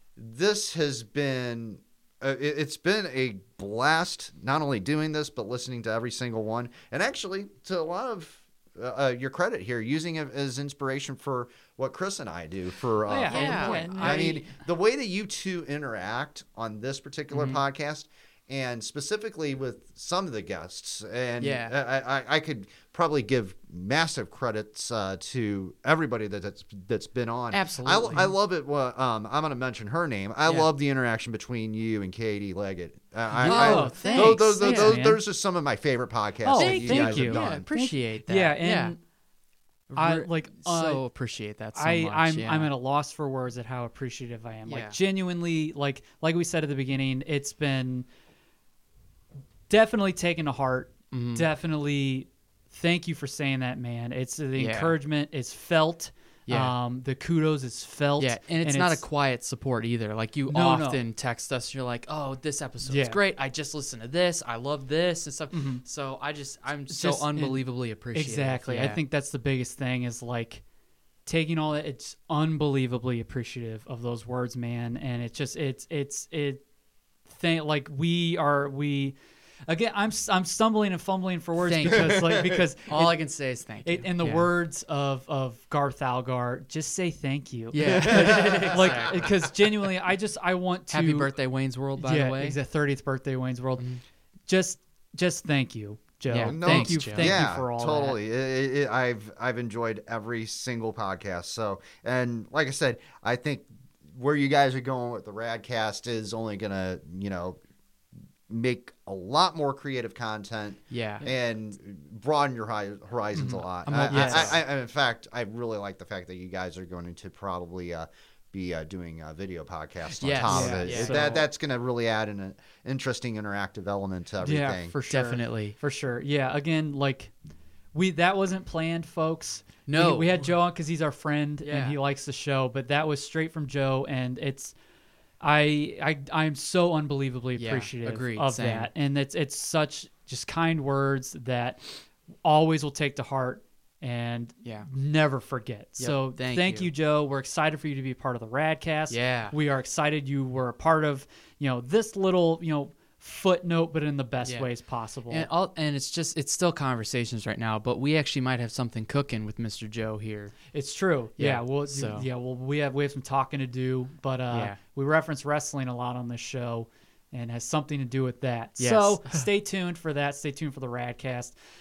this has been uh, it- it's been a blast not only doing this but listening to every single one and actually to a lot of uh, uh, your credit here using it as inspiration for what chris and i do for uh, Oh, yeah. Yeah, Overpoint. and I, I- mean the way that you two interact on this particular Mm-hmm. podcast and specifically with some of the guests and Yeah. I, I, I could probably give massive credits uh, to everybody that, that's that's been on Absolutely. I, I love it. Well, um, I'm going to mention her name. I Yeah. love the interaction between you and Katie Leggett. Uh, I, Oh, I, thanks. Those, those, Thanks, those, man. those are some of my favorite podcasts. Oh, that thank you you. guys have Yeah, I done. appreciate that. Yeah, and I, Re- like, so uh, appreciate that. So I, much, I'm yeah. I'm at a loss for words at how appreciative I am. Yeah. Like genuinely, like like we said at the beginning, it's been definitely taken to heart. Mm-hmm. Definitely, thank you for saying that, man. It's the Yeah. encouragement is felt. Yeah. Um, the kudos is felt. yeah, and it's not a quiet support either. Like you No, no. often text us, you're like, "Oh, this episode's Yeah. Mm-hmm. great. I just listened to this. I love this and stuff." So I just, I'm so just- it- unbelievably appreciative. exactly. I Yeah. think that's the biggest thing is like taking all that. It's unbelievably appreciative of those words, man. And it just it's it's it thing like we are we again. I'm s- I'm stumbling and fumbling for words Thank you. because like because all it, I can say is thank you. it, in the Yeah. words of of Garth Algar, just say thank you. yeah. like because genuinely, I just I want to Happy birthday, Wayne's World. By yeah, the way, Mm-hmm. it's the thirtieth birthday, Wayne's World. Just, just thank you, Joe. Yeah, No, thank thanks, you, Joe. thank yeah, you for all that. totally. It- it- it- I've I've enjoyed every single podcast. So, and like I said, I think where you guys are going with the Radcast is only gonna you know make a lot more creative content. Yeah. Mm-hmm. and broaden your hi- horizons a lot. I'm I, hoping I, so. I, I, in fact, I really like the fact that you guys are going to probably. Uh, be uh, doing a video podcast on Yes. top Yeah, of it. yeah. That So- that's going to really add an, uh, interesting interactive element to everything. Yeah, for sure. Definitely. For sure. Yeah, again, like we that wasn't planned, folks. No. We, we had Joe on cuz he's our friend Yeah. and he likes the show, but that was straight from Joe and it's I I I'm so unbelievably Yeah, appreciative agreed, of same. that. And it's it's such just kind words that always will take to heart and Yeah. never forget. so thank thank, you. you. Joe. We're excited for you to be a part of the Radcast. Yeah. We are excited you were a part of, you know, this little, you know, footnote but in the best Yeah. ways possible. And all, and it's just it's still conversations right now, but we actually might have something cooking with Mr. Joe here. It's true. Yeah. Yeah, well, so- yeah. Well, we have we have some talking to do, but uh, Yeah. we reference wrestling a lot on this show, and has something to do with that. Yes. So stay tuned for that. Stay tuned for the Radcast.